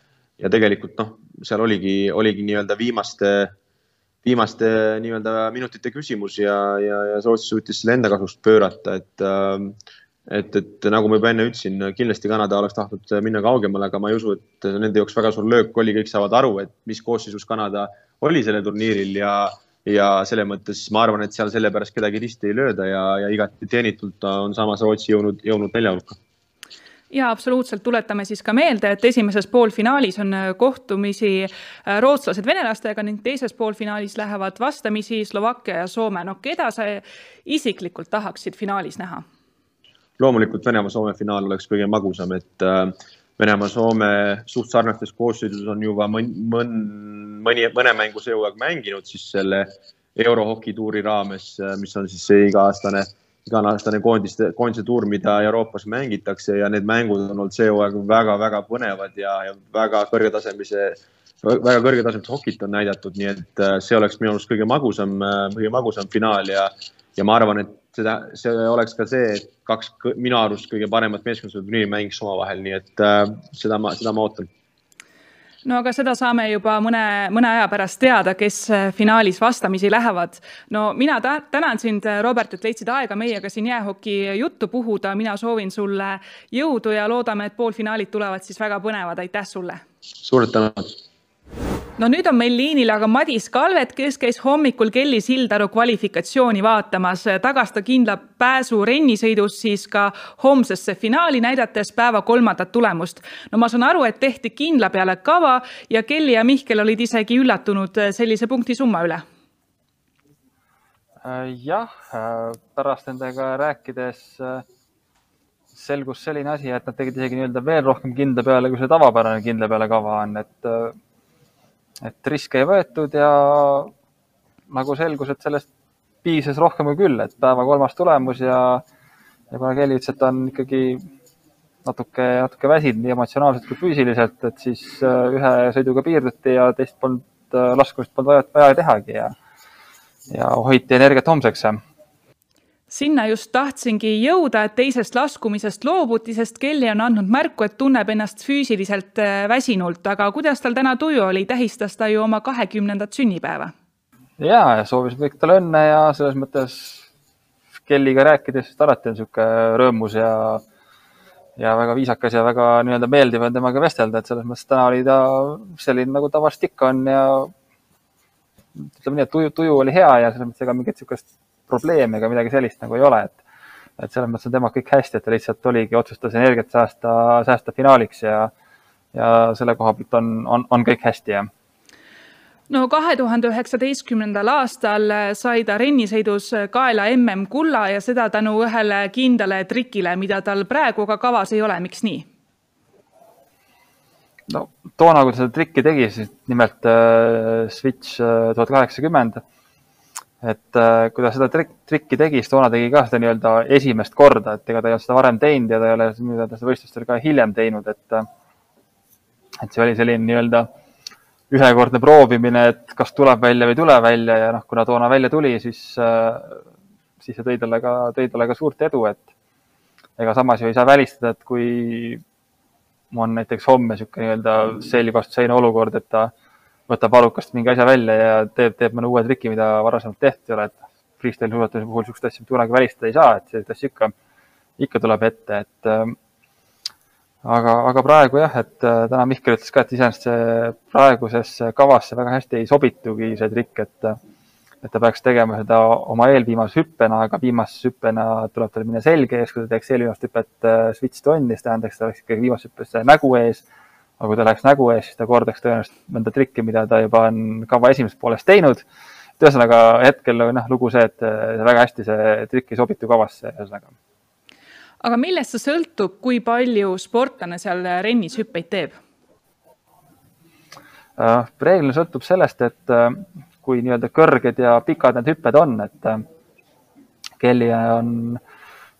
ja tegelikult noh, seal oligi, oligi nii-öelda viimaste, viimaste nii-öelda minutite küsimus ja, ja, ja Rootsi suutis selle enda kasuks pöörata, et äh, et, et nagu ma juba enne ütlesin, kindlasti Kanada oleks tahtnud minna kaugemale, aga ma ei usu, et nende jaoks väga suur löök oli, kõik saavad aru, et mis koosseisus Kanada oli sellel turniiril ja, ja selles mõttes ma arvan, et seal sellepärast kedagi risti ei lööda ja, ja igati teenitult on samas Rootsi jõudnud, jõudnud nelja hulka ja absoluutselt, tuletame siis ka meelde, et esimeses poolfinaalis on kohtumisi äh, rootslased venelastega ning teises poolfinaalis lähevad vastamisi Slovakkia ja Soome. no keda sa isiklikult tahaksid finaalis näha? loomulikult Venemaa-Soome finaal oleks kõige magusam, et äh, Venemaa, Soome suht sarnastes koosseisus on juba mõn, mõn, mõni, mõne mängu see hooaeg mänginud siis selle eurohokituuri raames, mis on siis see iga-aastane, iga-aastane koondiste, koondise tuur, mida Euroopas mängitakse ja need mängud on olnud see hooaeg väga-väga põnevad ja, ja väga kõrgetasemelise, väga kõrgetasemelist hokit on näidatud, nii et see oleks minu arust kõige magusam, kõige magusam finaal ja, ja ma arvan, et seda, see oleks ka see, et kaks minu arust kõige paremat meeskonda turniiri mängiks omavahel, nii et äh, seda ma, seda ma ootan no aga seda saame juba mõne, mõne aja pärast teada, kes äh, finaalis vastamisi lähevad. no mina ta, tänan sind, Robert, et leidsid aega meiega siin jäähoki juttu puhuda, mina soovin sulle jõudu ja loodame, et poolfinaalid tulevad siis väga põnevad, aitäh sulle! suured tänud! No nüüd on meil liinil aga Madis Kalvet, kes käis hommikul Kelly Sildaru kvalifikatsiooni vaatamas. tagas ta kindla pääsu rennisõidus siis ka homsesse finaali, näidates päeva kolmandat tulemust. no ma saan aru, et tehti kindla peale kava ja Kelly ja Mihkel olid isegi üllatunud sellise punktisumma üle. Äh, jah, äh, pärast nendega rääkides äh, selgus selline asi, et nad tegid isegi nii-öelda veel rohkem kindla peale, kui see tavapärane kindla peale kava on, et et riske ei võetud ja nagu selgus, et sellest piisas rohkem kui küll, et päeva kolmas tulemus ja, ja kuna Kelly ütles, et ta on ikkagi natuke, natuke väsinud nii emotsionaalselt kui füüsiliselt, et siis äh, ühe sõiduga piirduti ja teist polnud, äh, laskumist polnud vaja, vaja tehagi ja, ja hoiti energiat homseks sinna just tahtsingi jõuda, et teisest laskumisest loobuti, sest Kelly on andnud märku, et tunneb ennast füüsiliselt äh, väsinult, aga kuidas tal täna tuju oli, tähistas ta ju oma kahekümnendat sünnipäeva? ja, ja soovisin kõik talle õnne ja selles mõttes Kellyga rääkides, sest alati on niisugune rõõmus ja ja väga viisakas ja väga nii-öelda meeldiv on temaga vestelda, et selles mõttes täna oli ta selline, nagu tavaliselt ikka on ja ütleme nii, et tuju, tuju oli hea ja selles mõttes ega mingit niisugust probleemi ega midagi sellist nagu ei ole, et, et selles mõttes on temaga kõik hästi, et ta lihtsalt oligi, otsustas energiat säästa, säästa finaaliks ja, ja selle koha pealt on, on, on kõik hästi, jah no kahe tuhande üheksateistkümnendal aastal sai ta rennisõidus kaela MM-kulla ja seda tänu ühele kindlale trikile, mida tal praegu ka kavas ei ole, miks nii? no toona, kui ta seda trikki tegi, siis nimelt äh, Switch äh, tuhat kaheksakümmend et äh, kui ta seda trik, trikki tegi, siis toona tegi ka seda nii-öelda esimest korda, et ega ta ei olnud seda varem teinud ja ta ei ole nii-öelda seda võistlustel ka hiljem teinud, et äh, et see oli selline nii-öelda ühekordne proovimine, et kas tuleb välja või ei tule välja ja noh, kuna toona välja tuli, siis äh,, siis see tõi talle ka, tõi talle ka suurt edu, et ega samas ju ei saa välistada, et kui on näiteks homme niisugune nii-öelda selg vastu seina olukord, et ta võtab arukast mingi asja välja ja teeb, teeb mõne uue triki, mida varasemalt tehtud ei ole, et freestyle suusatamise puhul niisugust asja kunagi välistada ei saa, et sellist asja ikka, ikka tuleb ette, et äh, aga, aga praegu jah, et äh, täna Mihkel ütles ka, et iseenesest see praegusesse kavasse väga hästi ei sobitugi see trikk, et et ta peaks tegema seda oma eelviimase hüppena, aga viimase hüppena tuleb tal minna selge ees, kui ta teeks eelviimast hüpet äh, switch tonni, siis tähendaks, ta oleks ikkagi viimases hüppes nägu ees aga kui ta läheks nägu ees, siis ta kordaks tõenäoliselt mõnda trikki, mida ta juba on kava esimeses pooles teinud. et ühesõnaga hetkel noh, lugu see, et väga hästi see trikk ei sobitu kavasse, ühesõnaga. aga millest see sõltub, kui palju sportlane seal rennis hüppeid teeb? Äh, reeglina sõltub sellest, et äh, kui nii-öelda kõrged ja pikad need hüpped on, et äh, Kelly on